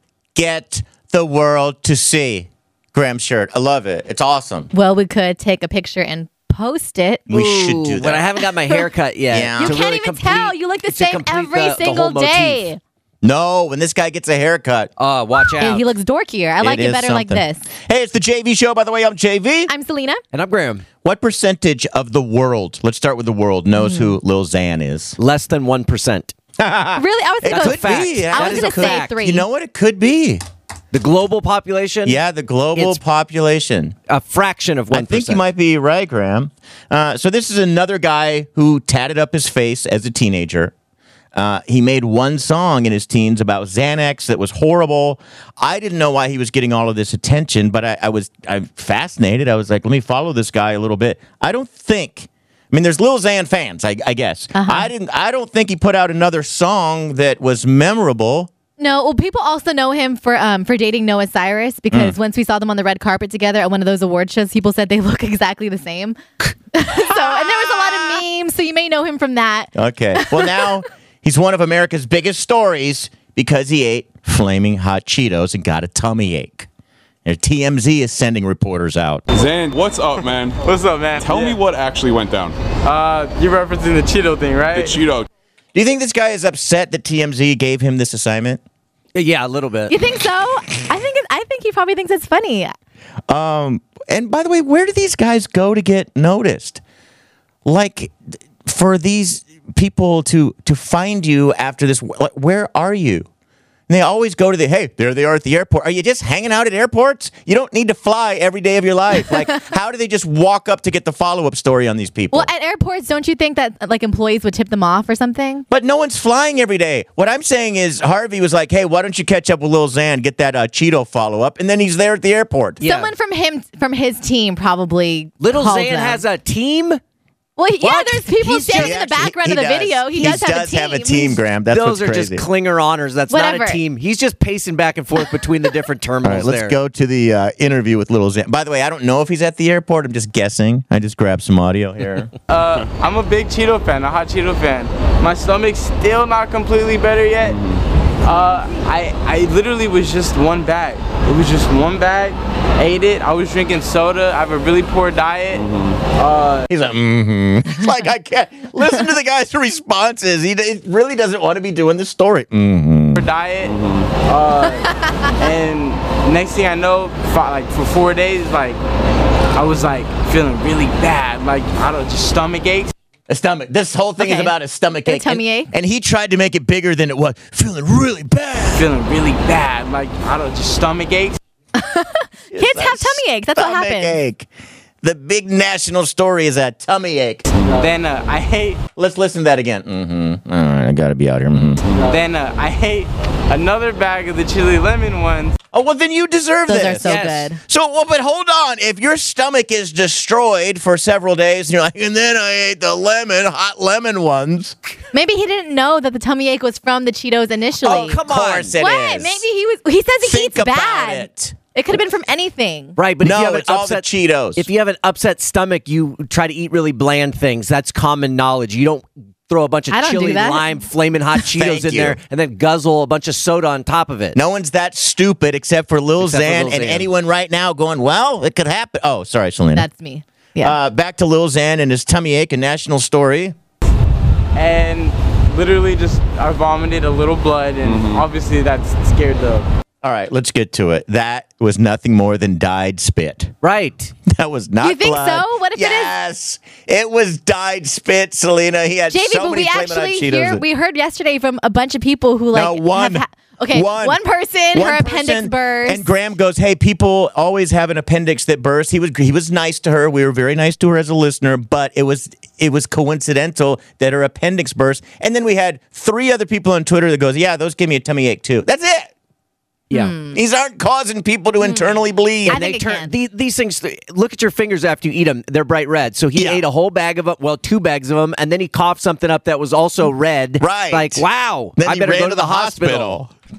get the world to see Graham's shirt? I love it. It's awesome. Well, we could take a picture and post it. We should do But I that. haven't got my hair cut yet. Yeah. You to can't even tell. You look the same every single day. no, when this guy gets a haircut, Uh, watch out. And he looks dorkier. I like it, is better like something. this. Hey, it's the JV Show. By the way, I'm JV. I'm Selena. and I'm Graham. what percentage of the world? Let's start with the world. Knows Hmm. who Lil Xan is? Less than 1%. Really? I was It gonna go could fact. be. I I That was is gonna a say fact. three. You know what? It could be. The global population? Yeah, the global It's- population. A fraction of 1%. I think you might be right, Graham. Uh, so this is another guy who tatted up his face as a teenager. Uh, he made one song in his teens about Xanax that was horrible. I didn't know why he was getting all of this attention, but I, I was I'm fascinated. I was like, let me follow this guy a little bit. I don't think. I mean, there's Lil Xan fans, I, I guess. I didn't. I don't think he put out another song that was memorable. No, well, people also know him for um for dating Noah Cyrus because Mm. once we saw them on the red carpet together at one of those award shows, people said they look exactly the same. so and there was a lot of memes, so you may know him from that. Okay. Well, now he's one of America's biggest stories because he ate flaming hot Cheetos and got a tummy ache. And TMZ is sending reporters out. Zan, what's up, man? What's up, man? Tell me what actually went down. Uh, you're referencing the Cheeto thing, The right? Cheeto. Do you think this guy is upset that TMZ gave him this assignment? Yeah, a little bit. You think so? I think it's, I think he probably thinks it's funny. And by the way, where do these guys go to get noticed? Like th- for these people to to find you after this, wh- like, where are you? And they always go to the hey, there they are at the airport. Are you just hanging out at airports? You don't need to fly every day of your life. Like, how do they just walk up to get the follow up story on these people? Well, at airports, don't you think that like employees would tip them off or something? But no one's flying every day. What I'm saying is Harvey was like, "Hey, why don't you catch up with Lil Xan, get that uh, Cheeto follow up, and then he's there at the airport." Yeah. Someone from him from his team probably. Little called Zan them. has a team. Well, he- yeah. What? There's people He's standing just- in the background he- of the he does. video. He, He does, does have a team, Graham. That's Those what's are crazy. just clinger honors. That's not Whatever. a team. He's just pacing back and forth between the different terminals All right, let's there. go to the uh, interview with Little Xan. By the way, I don't know if he's at the airport. I'm just guessing. I just grabbed some audio here. Uh, I'm a big Cheeto fan, a hot Cheeto fan. My stomach's still not completely better yet. Uh, I I literally was just one bag. It was just one bag. Ate it. I was drinking soda. I have a really poor diet. Uh, he's like, mm-hmm. It's like I can't listen to the guy's responses. He d- he really doesn't want to be doing this story. Mm-hmm. poor diet. Uh, and next thing I know, fi- like for four days, like I was like feeling really bad. Like I don't just stomach aches. A stomach. This whole thing is Okay. about a stomach A ache. tummy and, ache. And he tried to make it bigger than it was. Feeling really bad. feeling really bad. Like I don't just stomach aches. Kids have tummy aches. That's what stomach happens. ache. The big national story is that tummy ache. Then uh, I hate. Let's listen to that again. Mm-hmm. All right, I gotta be out here. Mm-hmm. Then uh, I hate another bag of the chili lemon ones. Oh well, then you deserve Those are this. so Yes. good. So, well, but hold on. If your stomach is destroyed for several days, and you're like, and then I ate the lemon, hot lemon ones. Maybe he didn't know that the tummy ache was from the Cheetos initially. Oh, come Of course on. it what? is. Maybe he was. He says he Think eats about bad. it. could have been from anything. Right, but if you No, have an it's all the upset- Cheetos. If you have an upset stomach, you try to eat really bland things. That's common knowledge. You don't throw a bunch of I don't do chili, that. lime, flaming hot Cheetos Thank in you. there, and then guzzle a bunch of soda on top of it. No one's that stupid except for Lil Except for Xan Lil and Xan. anyone right now going, well, it could happen. Oh, sorry, Selena. That's me. Yeah. uh, back to Lil Xan and his tummy ache, a national story. And literally just I vomited a little blood, and Mm-hmm. obviously that's scared the. All right, let's get to it. That was nothing more than dyed spit. Right. That was not. You think blood. so? What if it yes, is? it is? Yes, it was dyed spit, Selena. He had JV, so but many we flamin' hot actually Cheetos. hear, we heard yesterday from a bunch of people who like no one. have ha- okay, one, person, One her appendix person. burst. And Graham goes, "Hey, people always have an appendix that bursts." He was he was nice to her. We were very nice to her as a listener, but it was it was coincidental that her appendix burst. And then we had three other people on Twitter that goes, yeah, those give me a tummy ache too. That's it. Yeah. These aren't causing people to internally bleed. Hmm. Mm. I They think it turn can. these, these things. Look at your fingers after you eat them; they're bright red. So he Yeah. ate a whole bag of them, well, two bags of them, and then he coughed something up that was also red. Right. Like, wow! Then I he better ran go to the hospital.